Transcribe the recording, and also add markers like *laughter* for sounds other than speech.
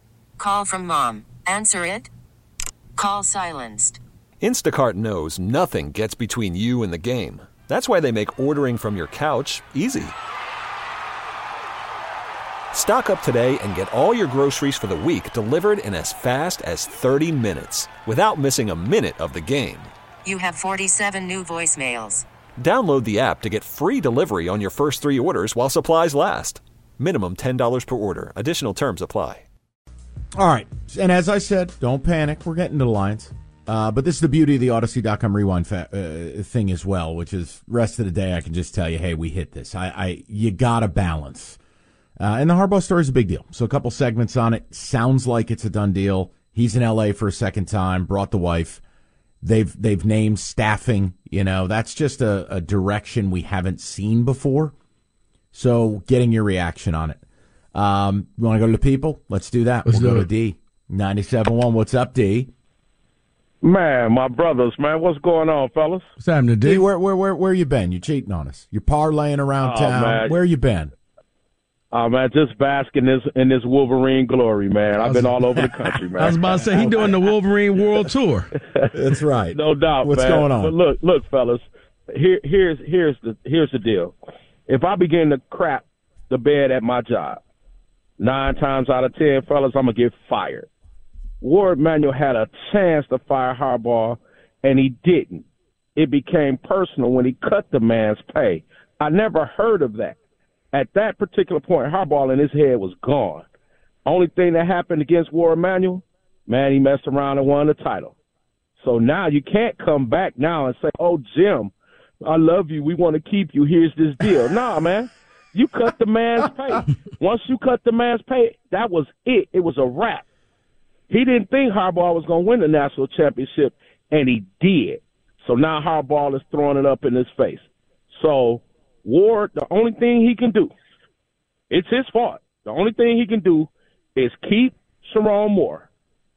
Call from mom. Answer it. Call silenced. Instacart knows nothing gets between you and the game. That's why they make ordering from your couch easy. Stock up today and get all your groceries for the week delivered in as fast as 30 minutes without missing a minute of the game. You have 47 new voicemails. Download the app to get free delivery on your first three orders while supplies last. Minimum $10 per order. Additional terms apply. All right. And as I said, don't panic. We're getting to the lines. Uh, but this is the beauty of the Audacy.com rewind fa- uh, thing as well, which is rest of the day I can just tell you, hey, we hit this. I, I you got to balance. Uh, and the Harbaugh story is a big deal. So a couple segments on it. Sounds like it's a done deal. He's in L.A. for a second time. Brought the wife. They've they've named staffing. You know that's just a, a direction we haven't seen before. So getting your reaction on it. Um, you want to go to the people? Let's do that. Let's we'll do go it. to D ninety seven one. What's up, D? Man, my brothers, man, what's going on, fellas? What's happening, D, D? where where where where you been? You cheating on us? You're parlaying around Oh, town. man. Where you been? Oh man, just basking this in this Wolverine glory, man. I've been all over the country, *laughs* man. I was about to say he's doing the Wolverine World Tour. That's right. no doubt. What's man. going on? But look, look, fellas. Here, here's here's the here's the deal. If I begin to crap the bed at my job, nine times out of ten, fellas, I'm gonna get fired. Warde Manuel had a chance to fire Harbaugh, and he didn't. It became personal when he cut the man's pay. I never heard of that. At that particular point, Harbaugh in his head was gone. Only thing that happened against Warde Manuel, man, he messed around and won the title. So now you can't come back now and say, "Oh, Jim, I love you. We want to keep you. Here's this deal." *laughs* nah, man. You cut the man's pay. *laughs* Once you cut the man's pay, that was it. It was a wrap. He didn't think Harbaugh was going to win the national championship, and he did. So now Harbaugh is throwing it up in his face. So Warde, the only thing he can do, it's his fault. The only thing he can do is keep Sherrone Moore.